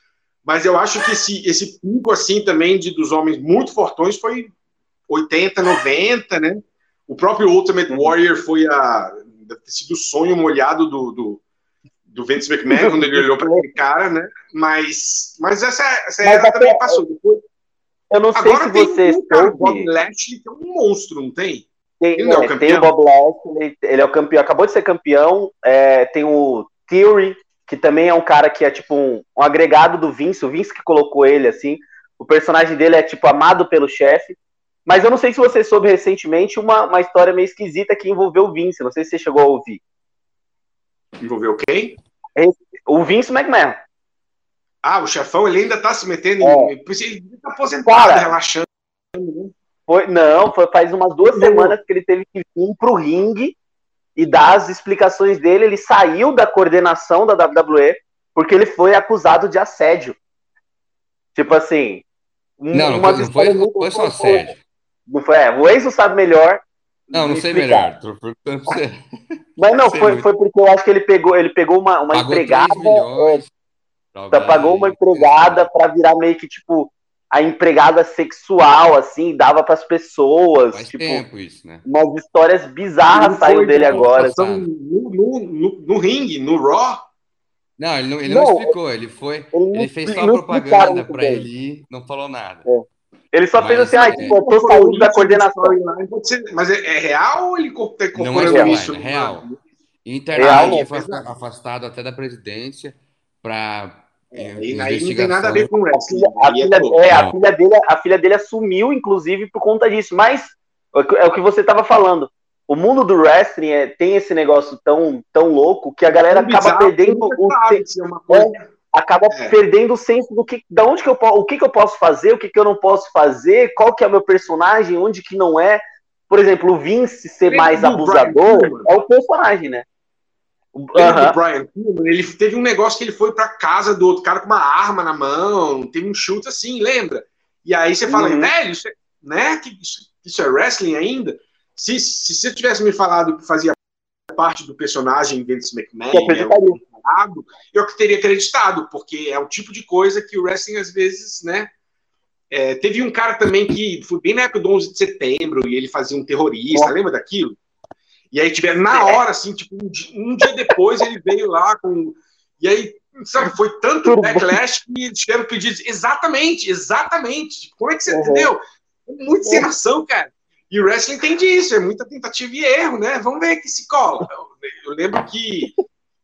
Mas eu acho que esse, esse pico, assim, também de, dos homens muito fortões foi 80, 90, né? O próprio Ultimate uhum. Warrior foi a. Deve ter sido o sonho molhado do, do, do Vince McMahon quando ele olhou para aquele cara, né? Mas, mas essa, essa mas era também passou. Depois, eu não sei Agora se você um cara, Bob Lashley, que é um monstro, não tem? Tem, ele é, o tem o Bob Lashley, ele é o campeão, acabou de ser campeão. É, tem o Theory, que também é um cara que é tipo um, um, agregado do Vince, o Vince que colocou ele assim. O personagem dele é tipo amado pelo chefe. Mas eu não sei se você soube recentemente uma, uma história meio esquisita que envolveu o Vince. Não sei se você chegou a ouvir. Envolveu quem? O Vince McMahon. Ah, o chefão, ele ainda tá se metendo é. em. Ele tá aposentado, cara, relaxando. Né? Foi, não, foi faz umas duas não. semanas que ele teve que vir pro ringue e dar as explicações dele. Ele saiu da coordenação da WWE porque ele foi acusado de assédio. Tipo assim. Não, não, não foi, não foi só assédio. Não foi, é, o Enzo sabe melhor. Não, não sei melhor. Mas não, foi, foi porque eu acho que ele pegou, ele pegou uma, uma empregada. É, pagou uma empregada para virar meio que tipo a empregada sexual, assim, dava para as pessoas. Faz tipo, tempo isso, né? Umas histórias bizarras saiu dele agora. No, no, no, no ringue, no Raw. Não, ele não, ele não, não explicou, ele foi. Ele, ele fez só propaganda para ele ir, não falou nada. É. Ele só mas, fez assim, ah, eu tô saindo da coordenação. Mas é, é, real ou ele tá incorporando não é isso? É real. Internamente foi afastado até da presidência para é, e aí não tem nada a ver com wrestling. A filha, a, filha, é, a, filha dele, a filha dele assumiu, inclusive, por conta disso. Mas é o que você estava falando. O mundo do wrestling é, tem esse negócio tão, tão louco que a galera acaba perdendo o é, acaba é. perdendo o senso do que, da onde que eu o que, que eu posso fazer, o que, que eu não posso fazer, qual que é o meu personagem, onde que não é. Por exemplo, o Vince ser mais abusador é o personagem, né? Lembra do Brian? Ele teve um negócio que ele foi pra casa do outro cara com uma arma na mão, teve um chute assim, lembra? E aí você fala, uhum. velho, isso é, né? Que isso, isso, é wrestling ainda? Se, se você tivesse me falado que fazia parte do personagem Vince McMahon, eu, eu teria acreditado, porque é o tipo de coisa que o wrestling às vezes, né? É, teve um cara também que foi bem na época do 11 de setembro e ele fazia um terrorista, oh. lembra daquilo? E aí tiver na hora, assim, tipo, um dia, um dia depois ele veio lá com. E aí, sabe, foi tanto backlash que tiveram pedidos. Exatamente, exatamente. Tipo, como é que você uhum. entendeu? Muito sem noção, cara. E o wrestling entende isso, é muita tentativa e erro, né? Vamos ver que se cola. Eu lembro que